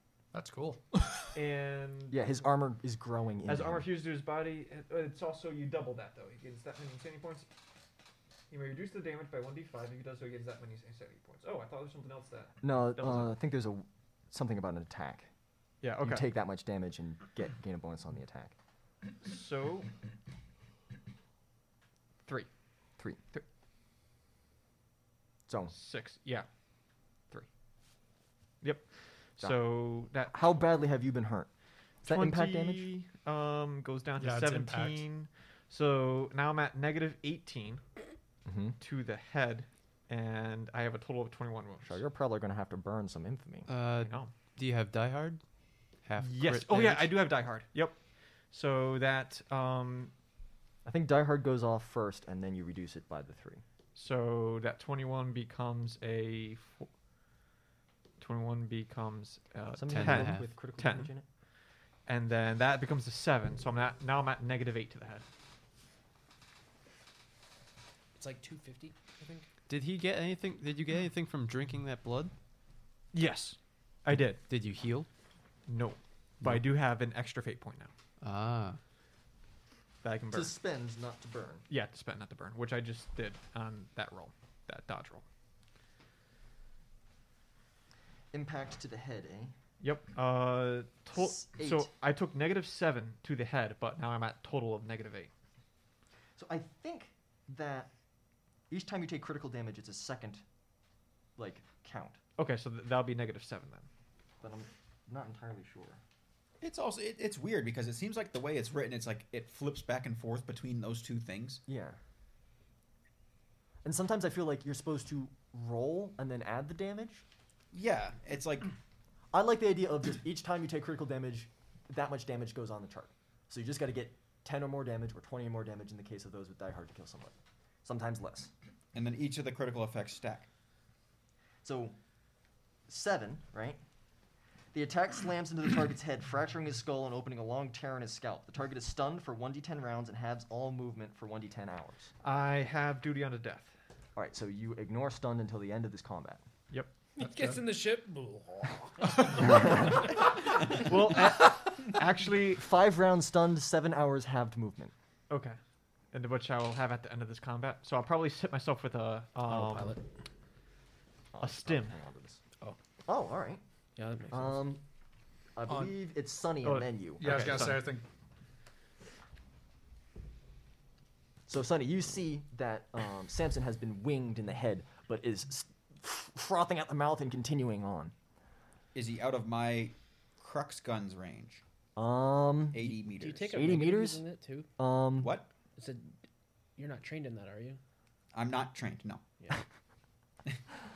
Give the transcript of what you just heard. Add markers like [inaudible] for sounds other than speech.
That's cool. [laughs] and Yeah, his armor is growing. In As him. armor fused to his body, uh, it's also you double that though. He gains that many insanity points. You may reduce the damage by one d five if he does so. He gains that many insanity points. Oh, I thought there was something else that. No, Double uh, I think there's a something about an attack. Yeah. You take that much damage and get gain a bonus on the attack. So three, Three. Th- So six, yeah, three. Yep. So that how badly have you been hurt? Is that impact damage? 20, Um, goes down to Yeah, it's impact. seventeen. So now I'm at negative 18 Mhm. to the head, and I have a total of twenty-one wounds. So you're probably going to have to burn some infamy. Uh, I know. do you have Die Hard? Half. Yes. crit Oh yeah, I damage? do have Die Hard. Yep. So that um I think Die Hard goes off first, and then you reduce it by the three. so that 21 becomes a fo- 21 becomes uh, Some 10 people and a half. with critical Ten. damage in it. and then that becomes a 7. So I'm at now I'm at negative 8 to the head. It's like 250, I think. Did he get anything? Did you get anything from drinking that blood? Yes. I did. Did you heal? No. But I do have an extra fate point now Ah. that I can burn. To spend, not to burn. yeah, to spend not to burn, which I just did on that roll, that dodge roll. Impact to the head, eh? Yep. Uh to- S- so eight. I took negative 7 to the head, but now I'm at total of negative 8. So I think that each time you take critical damage, it's a second, like count. Okay, so th- that'll be negative 7 then. But I'm not entirely sure. It's also it, it's weird because it seems like the way it's written, it's like it flips back and forth between those two things. Yeah. And sometimes I feel like you're supposed to roll and then add the damage. Yeah, it's like [clears throat] I like the idea of just each time you take critical damage, that much damage goes on the chart. So you just got to get 10 or more damage or 20 or more damage in the case of those with Die Hard to kill someone. Sometimes less. and then each of the critical effects stack. So, seven, right? The attack slams into the target's head, fracturing his skull and opening a long tear in his scalp. The target is stunned for 1d10 rounds and halves all movement for 1d10 hours. I have duty unto death. All right, so you ignore stunned until the end of this combat. Yep. He gets in the ship. [laughs] Well, a- actually, Five rounds stunned, seven hours halved movement. okay. And which I will have at the end of this combat. So I'll probably hit myself with a um, Autopilot. a stim. Hang on to this. Oh. Oh, all right. Yeah, that makes sense. Um, I On- believe it's Sunny Oh, and then you. Yeah, I was Okay, gonna sorry. say. I think So, Sonny, you see that um, Samson has been winged in the head, but is s- f- frothing out the mouth and continuing on. Is he out of my crux guns range? Um, Eighty meters. Do you take a 80 negative meters? in it too? um, what? It's a, you're not trained in that, are you? I'm not trained. No.